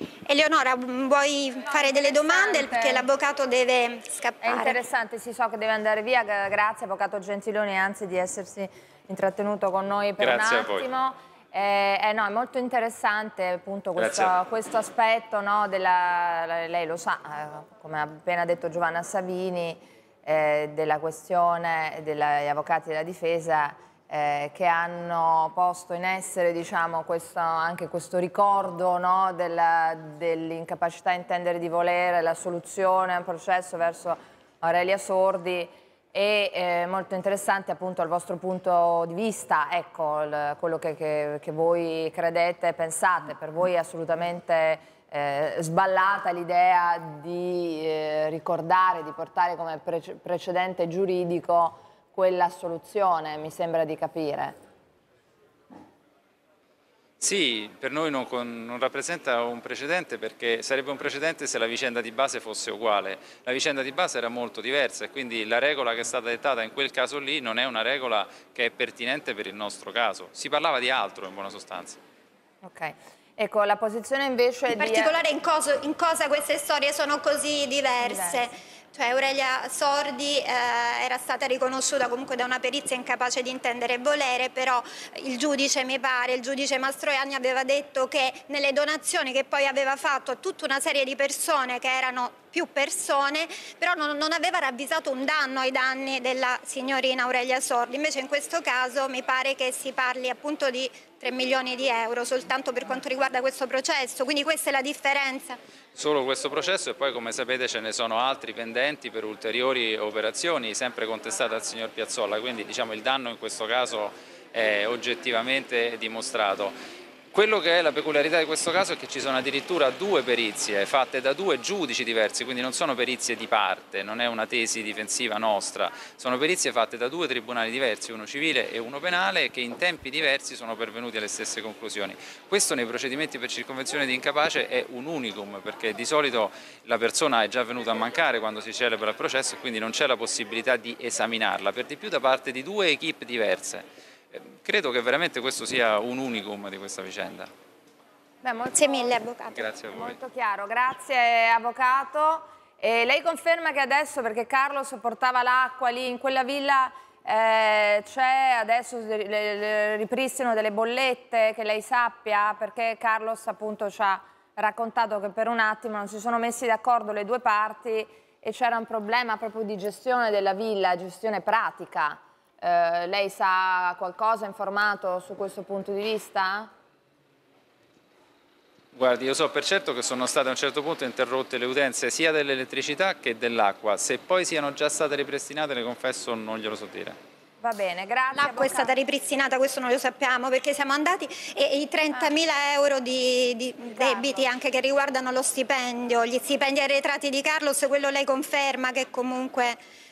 Eleonora, vuoi fare delle domande perché l'avvocato deve scappare? È interessante, si so che deve andare via, grazie Avvocato Gentiloni anzi di essersi intrattenuto con noi per grazie un attimo. Eh, eh, no, è molto interessante appunto questo, questo aspetto, no, della, lei lo sa, eh, come ha appena detto Giovanna Savini, eh, della questione degli avvocati della difesa eh, che hanno posto in essere diciamo, questo, anche questo ricordo no, dell'incapacità dell a intendere di volere la soluzione a un processo verso Aurelia Sordi e eh, molto interessante appunto il vostro punto di vista, ecco, il, quello che, che, che voi credete e pensate, per voi è assolutamente eh, sballata l'idea di eh, ricordare, di portare come pre precedente giuridico quella soluzione, mi sembra di capire. Sì, per noi non, non, rappresenta un precedente perché sarebbe un precedente se la vicenda di base fosse uguale. La vicenda di base era molto diversa e quindi la regola che è stata dettata in quel caso lì non è una regola che è pertinente per il nostro caso. Si parlava di altro in buona sostanza. Ok. Ecco, la posizione invece in di... In particolare in, coso, in, cosa queste storie sono così diverse. diverse. Cioè Aurelia Sordi eh, era stata riconosciuta comunque da una perizia incapace di intendere e volere, però il giudice, mi pare, il giudice Mastroianni aveva detto che nelle donazioni che poi aveva fatto a tutta una serie di persone che erano più persone, però non, non, aveva ravvisato un danno ai danni della signorina Aurelia Sordi. Invece in questo caso mi pare che si parli appunto di 3 milioni di euro soltanto per quanto riguarda questo processo, quindi questa è la differenza. Solo questo processo e poi come sapete ce ne sono altri pendenti per ulteriori operazioni sempre contestate al signor Piazzolla, quindi diciamo il danno in questo caso è oggettivamente dimostrato. Quello che è la peculiarità di questo caso è che ci sono addirittura due perizie fatte da due giudici diversi, quindi non sono perizie di parte, non è una tesi difensiva nostra, sono perizie fatte da due tribunali diversi, uno civile e uno penale, che in tempi diversi sono pervenuti alle stesse conclusioni. Questo nei procedimenti per circonvenzione di incapace è un unicum, perché di solito la persona è già venuta a mancare quando si celebra il processo e quindi non c'è la possibilità di esaminarla, per di più da parte di due equip diverse. Credo che veramente questo sia un unicum di questa vicenda. Beh, Grazie mille Avvocato. Grazie a voi. Molto chiaro, grazie Avvocato. E lei conferma che adesso, perché Carlos portava l'acqua lì in quella villa, Eh, c'è adesso il ripristino delle bollette, che lei sappia, perché Carlos appunto ci ha raccontato che per un attimo non si sono messi d'accordo le due parti e c'era un problema proprio di gestione della villa, gestione pratica. Eh, lei sa qualcosa, informato su questo punto di vista? Guardi, io so per certo che sono state a un certo punto interrotte le utenze sia dell'elettricità che dell'acqua. Se poi siano già state ripristinate, le confesso, non glielo so dire. Va bene, grazie. L'acqua è stata ripristinata, questo non lo sappiamo perché siamo andati e i 30.000 euro di, di debiti anche che riguardano lo stipendio, gli stipendi arretrati di Carlos, quello lei conferma che comunque